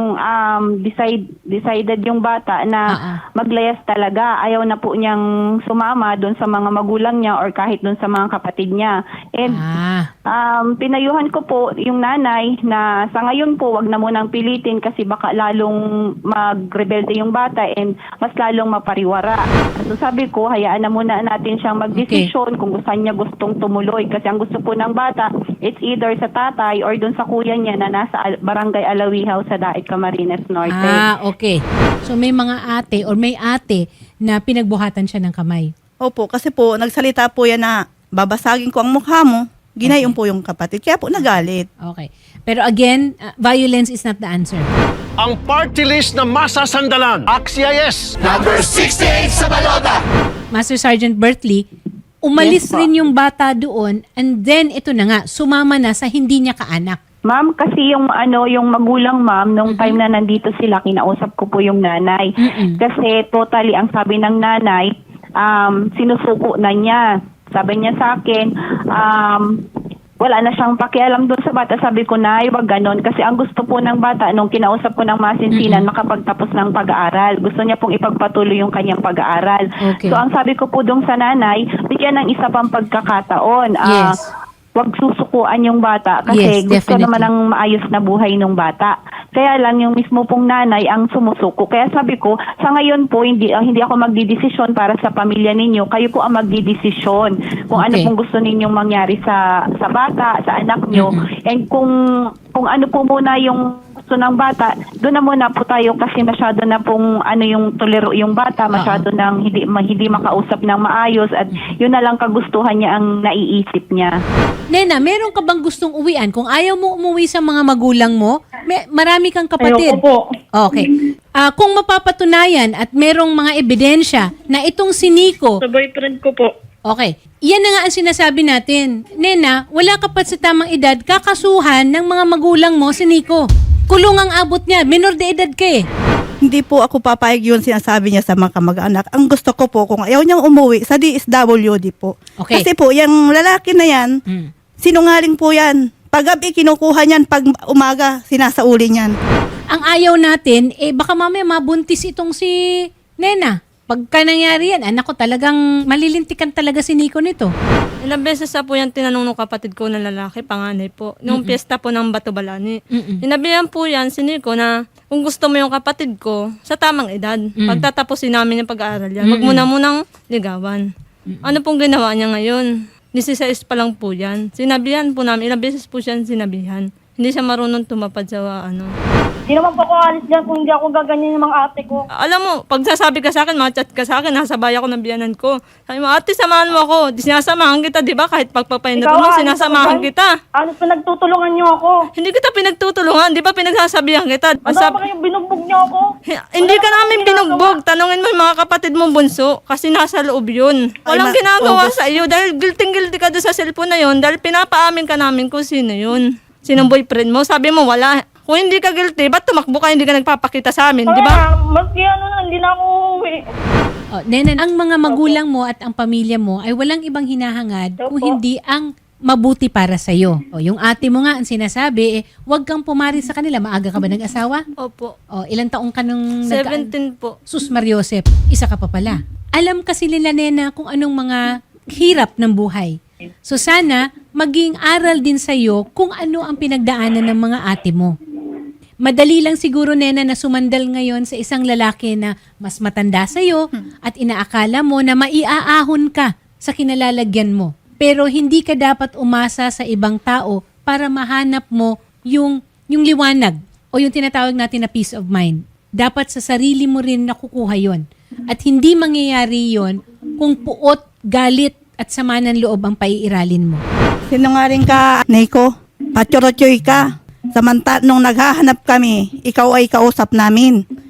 um, decide, decided yung bata na ah. maglayas talaga. Ayaw na po niyang sumama doon sa mga magulang niya or kahit doon sa mga kapatid niya. And Ah, Um, pinayuhan ko po yung nanay na sa ngayon po wag na munang pilitin kasi baka lalong magrebelde yung bata and mas lalong mapariwara. So sabi ko, hayaan na muna natin siyang magdesisyon kung gusto niya gustong tumuloy kasi ang gusto po ng bata, it's either sa tatay or dun sa kuya niya na nasa Barangay Alawihaw sa Daig Camarines Norte. ah, okay. So may mga ate or may ate na pinagbuhatan siya ng kamay. Opo, kasi po, nagsalita po yan na babasagin ko ang mukha mo. Ginayon po yung kapatid. Kaya po nagalit. Okay. Pero again, uh, violence is not the answer. ang party list na masasandalan. AXIS! Master Sergeant Bertley, umalis Yes, po. rin yung bata doon and then ito na nga, sumama na sa hindi niya kaanak. Ma'am, kasi yung ano, yung magulang ma'am, nung time na nandito sila, kinausap ko po yung nanay. Mm-mm. Kasi totally, ang sabi ng nanay, um, sinusuko na niya. Sabi niya sa akin, um, wala na siyang pakialam doon sa bata. Sabi ko na, wag ganon. Kasi ang gusto po ng bata, nung kinausap ko ng masinsinan, makapagtapos ng pag-aaral. Gusto niya pong ipagpatuloy yung kanyang pag-aaral. Okay. So ang sabi ko po doon sa nanay, bigyan ng isa pang pagkakataon. Ah, Yes. wag susukuan yung bata kasi Yes, gusto definitely. naman ng maayos na buhay ng bata. Kaya lang yung mismo pong nanay ang sumusuko. Kaya sabi ko, sa ngayon po hindi ah, hindi ako magdidesisyon para sa pamilya ninyo. Kayo po ang magdidesisyon kung ano Okay. pong gusto ninyong mangyari sa sa bata, sa anak nyo. And kung kung ano po muna yung gusto ng bata, doon na muna po tayo kasi masyado na pong ano yung tolero yung bata, masyado nang hindi ma, hindi makausap ng maayos at yun na lang kagustuhan niya ang naiisip niya. Nena, meron ka bang gustong uwian? Kung ayaw mo umuwi sa mga magulang mo, may, marami kang kapatid. Ayoko po. Okay. Ah, kung mapapatunayan at merong mga ebidensya na itong si Nico, Sa boyfriend ko po. Okay, iyan na nga ang sinasabi natin. Nena, wala ka pa sa tamang edad, kakasuhan ng mga magulang mo si Nico. Kulong ang abot niya, minor de edad ka eh. Hindi po ako papayag yun sinasabi niya sa mga kamag-anak. Ang gusto ko po, kung ayaw niyang umuwi, sa DSWD po. Okay. Kasi po, yung lalaki na yan, Hmm. sinungaling po yan. Pag gabi, kinukuha niyan. Pag umaga, sinasauli niyan. Ang ayaw natin, eh baka mamaya mabuntis itong si Nena. Pagka nangyari yan, anak ko talagang malilintikan talaga si Nico nito. Ilang beses na po yan tinanong ng kapatid ko na lalaki, panganay po. Nung piyesta po ng Bato Balani. Mm-mm. Sinabihan po yan si Nico na kung gusto mo yung kapatid ko, sa tamang edad, pagtatapusin namin yung pag-aaral yan, wag mo na munang ligawan. Ano pong ginawa niya ngayon? 16 pa lang po yan. Sinabihan po namin, ilang beses po siya sinabihan. Hindi siya marunong tumapad sa ano. Hindi naman po ako alis dyan kung hindi ako gaganyan ng mga ate ko. Alam mo, pag sasabi ka sa akin, chat ka sa akin, nasabay ako ng biyanan ko. Sabi mo, ate, samahan mo ako. Di sinasamahan kita, di ba? Kahit pagpapahinat mo, aalis sinasamahan ako kita. Ano pinagtutulungan niyo ako? Hindi kita pinagtutulungan, di ba pinagsasabihan kita? Ano Sab- ba kayong binugbog niyo ako? Hi- hindi ka namin binugbog. Tanungin mo yung mga kapatid mong bunso kasi nasa loob yun. Walang ma- ginagawa August. sa iyo dahil guilty-guilty ka doon sa cellphone na yun dahil pinapaamin ka namin kung sino yun. Sinong boyfriend mo? Sabi mo wala. Kung hindi ka guilty, ba't tumakbo ka hindi ka nagpapakita sa amin, di ba? Kaya, maski ano na, hindi na ako uuwi. Oh, Nena, ang mga magulang mo at ang pamilya mo ay walang ibang hinahangad kung Opo. hindi ang mabuti para sa iyo. O yung ate mo nga ang sinasabi, eh, huwag kang pumari sa kanila. Maaga ka ba nag-asawa? Opo. O ilang taong ka nung nagka- 17 po. Sus Mariosep, isa ka pa pala. Alam kasi nila, Nena, kung anong mga hirap ng buhay. So sana, maging aral din sa iyo kung ano ang pinagdaanan ng mga ate mo. Madali lang siguro, Nena, na sumandal ngayon sa isang lalaki na mas matanda sa iyo at inaakala mo na maiaahon ka sa kinalalagyan mo. Pero hindi ka dapat umasa sa ibang tao para mahanap mo yung, yung liwanag o yung tinatawag natin na peace of mind. Dapat sa sarili mo rin nakukuha yon. At hindi mangyayari yon kung puot, galit at sama ng loob ang paiiralin mo. Sinungaling ka, Nico. Patsyorotyoy ka. Samanta nung naghahanap kami, ikaw ay kausap namin.